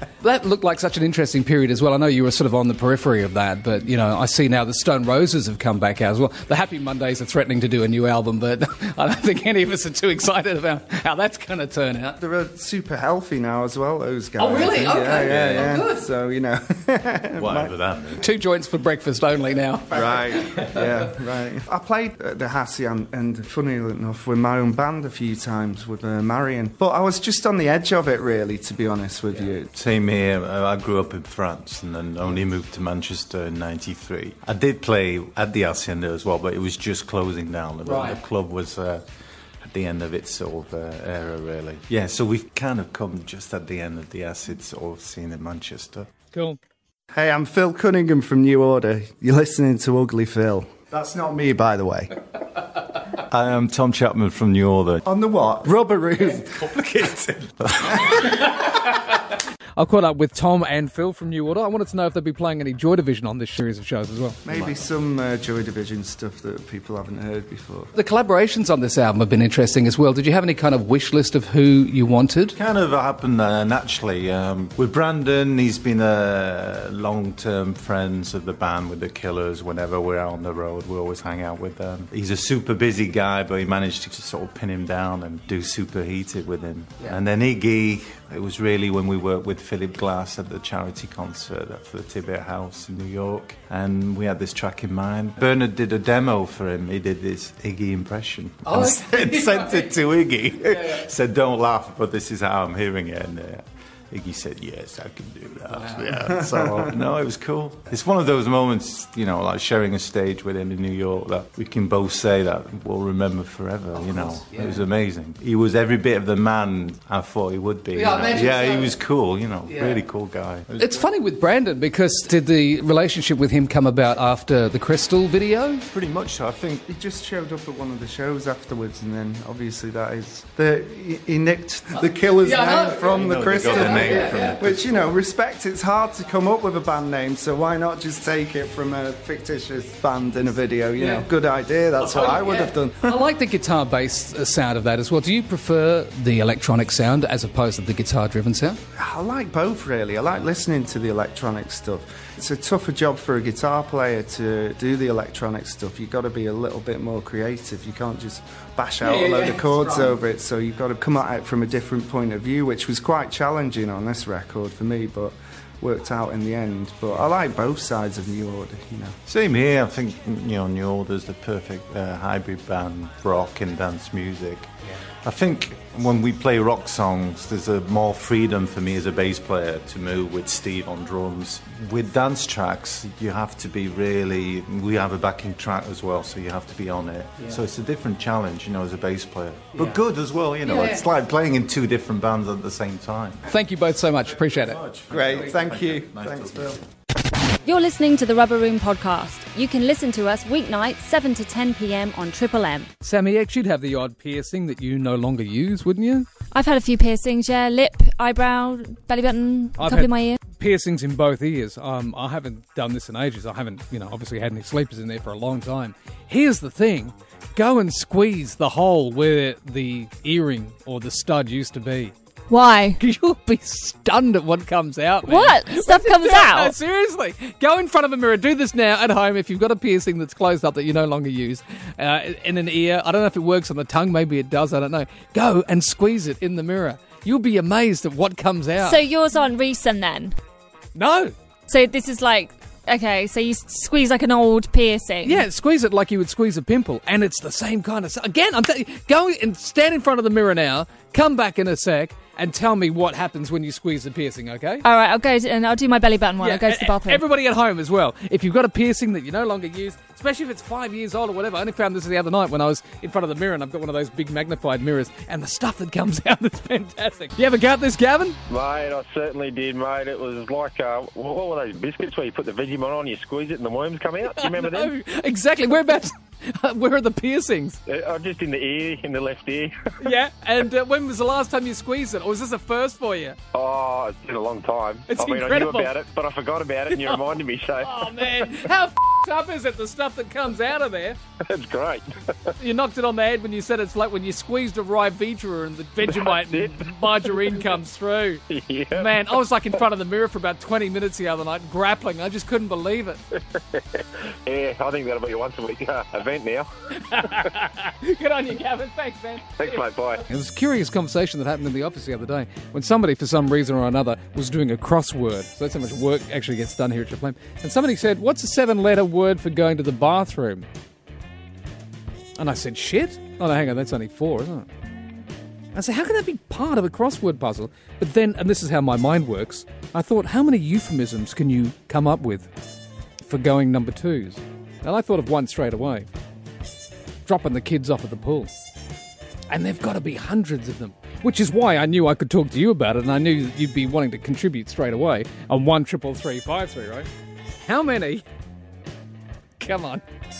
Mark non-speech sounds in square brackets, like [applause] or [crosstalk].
that looked like such an interesting period as well. I know you were sort of on the periphery of that, but you know, I see now the Stone Roses have come back out as well. The Happy Mondays are threatening to do a new album, but [laughs] I don't think any of us are too excited about how that's going to turn out. They're super healthy now as well, those guys. Oh, really? Yeah, Okay. yeah, Oh, yeah. good. So, you know. Whatever that means. Two joints for breakfast only now. Right. [laughs] yeah, right. I played at the Hacian, and funny enough, with my own band a few times with uh, Marion. But I was just on the edge of it, really, to be honest with you. Same here. Uh, I grew up in France and then only moved to Manchester in '93. I did play at the Hacienda as well, but it was just closing down. The, Right. the club was uh, at the end of its sort of uh, era, really. Yeah, so we've kind of come just at the end of the acid sort of scene in Manchester. Cool. Hey, I'm Phil Cunningham from New Order. You're listening to Ugly Phil. That's not me, by the way. I am Tom Chapman from New Order. [laughs] On the what? Rubber room. Complicated. I've caught up with Tom and Phil from New Order. I wanted to know if they'd be playing any Joy Division on this series of shows as well. [laughs] Maybe some uh, Joy Division stuff that people haven't heard before. The collaborations on this album have been interesting as well. Did you have any kind of wish list of who you wanted? Kind of happened uh, naturally. Um, with Brandon, he's been a long-term friends of the band with the Killers. Whenever we're out on the road, we always hang out with them. He's a super busy guy, but he managed to sort of pin him down and do super heated with him. And then Iggy, it was really when we worked with Philip Glass at the charity concert at the Tibet House in New York, and we had this track in mind. Bernard did a demo for him. He did this Iggy impression. Oh, [laughs] And okay. sent it to Iggy. [laughs] said, "Don't laugh, but this is how I'm hearing it." And uh, Iggy said, "Yes, I can do that." Yeah. So [laughs] no, it was cool. It's one of those moments, you know, like sharing a stage with him in New York that we can both say that we'll remember forever. you know, it was amazing. He was every bit of the man I thought he would be. Yeah, I you know. imagine yeah so. he was cool. You know, Yeah. really cool guy. It was It's funny with Brandon because did the relationship with him come about after the Crystal video? Pretty much so. I think He just showed up at one of the shows afterwards, and then obviously that is the he- he nicked the killer's Yeah, I know. name from You the know they Crystal, got the name Yeah, from yeah. the which you know, respect. It's hard to come up with a band name, so why not just take it from a fictitious band in a video? You Yeah. know, good idea. That's what I would have done. I like the guitar based sound of that as well. Do you prefer the electronic sound as opposed to the guitar driven sound? I like both really. I like listening to the electronic stuff. It's a tougher job for a guitar player to do the electronic stuff. You've got to be a little bit more creative. You can't just bash out Yeah, a yeah, load yeah. of chords Right. over it. So you've got to come at it from a different point of view, which was quite challenging on this record for me. But worked out in the end. But I like both sides of New Order, you know. Same here. I think you know New Order's the perfect uh, hybrid band, rock and dance music. I think when we play rock songs, there's a more freedom for me as a bass player to move with Steve on drums. With dance tracks, you have to be really. We have a backing track as well, so you have to be on it. Yeah. So it's a different challenge, you know, as a bass player. Yeah. But good as well, you know. Yeah. It's like playing in two different bands at the same time. Thank you both so much. Appreciate it. Great, thank you. Nice Thanks, talking to Bill. You're listening to the Rubber Room Podcast. You can listen to us weeknights, 7 to 10 p.m. on Triple M. Sammy X, you'd have the odd piercing that you no longer use, wouldn't you? I've had a few piercings, yeah. Lip, eyebrow, belly button, I've couple had in my ear. Piercings in both ears. Um, I haven't done this in ages. I haven't, you know, obviously had any sleepers in there for a long time. Here's the thing go and squeeze the hole where the earring or the stud used to be. Why? [laughs] You'll be stunned at what comes out. man. What? Stuff comes No, out? seriously. Go in front of a mirror. Do this now at home if you've got a piercing that's closed up that you no longer use uh, in an ear. I don't know if it works on the tongue. Maybe it does. I don't know. Go and squeeze it in the mirror. You'll be amazed at what comes out. So yours on recent then? no. So this is like, okay, so you s- squeeze like an old piercing. Yeah, squeeze it like you would squeeze a pimple, and it's the same kind of. Again, I'm telling you, go and stand in front of the mirror now. Come back in a sec and tell me what happens when you squeeze the piercing. Okay. All right, I'll go to, and I'll do my belly button one. I'll go to the e- bathroom. Everybody at home as well. If you've got a piercing that you no longer use, especially if it's five years old or whatever. I only found this the other night when I was in front of the mirror and I've got one of those big magnified mirrors and the stuff that comes [laughs] out is fantastic. You ever got this, Gavin? Mate, I certainly did, mate. It was like, uh, wh- what were those biscuits where you put the Vegemon on, you squeeze it, and the worms come out? Do you [laughs] remember them? Exactly. Whereabouts? [laughs] Where are the piercings? Uh, uh, just in the ear, in the left ear. [laughs] yeah. [laughs] And uh, when was the last time you squeezed it? Or was this a first for you? Oh, it's been a long time. It's I mean, incredible. I knew about it, but I forgot about it, [laughs] and you reminded me, so [laughs] Oh man, [laughs] how f- up is it? The stuff that comes out of there. that's great. You knocked it on the head when you said it's like when you squeezed a rye vitra and the Vegemite and [laughs] margarine comes through. Man, I was like in front of the mirror for about 20 minutes the other night grappling. I just couldn't believe it. [laughs] Yeah, I think that'll be a once a week uh, event now. Good on you, Gavin. Thanks, man. Thanks, mate. Bye. It was a curious conversation that happened in the office the other day when somebody, for some reason or another, was doing a crossword. So that's how much work actually gets done here at Triple M. And somebody said, What's a seven letter word for going to the bathroom? And I said, Shit? Oh, no, hang on, that's only four, isn't it? I said, How can that be part of a crossword puzzle? But then, and this is how my mind works, I thought, How many euphemisms can you come up with for going number twos? And I thought of one straight away dropping the kids off at the pool and there've got to be hundreds of them. Which is why I knew I could talk to you about it, and I knew that you'd be wanting to contribute straight away on one triple three five three, right? How many? Come on,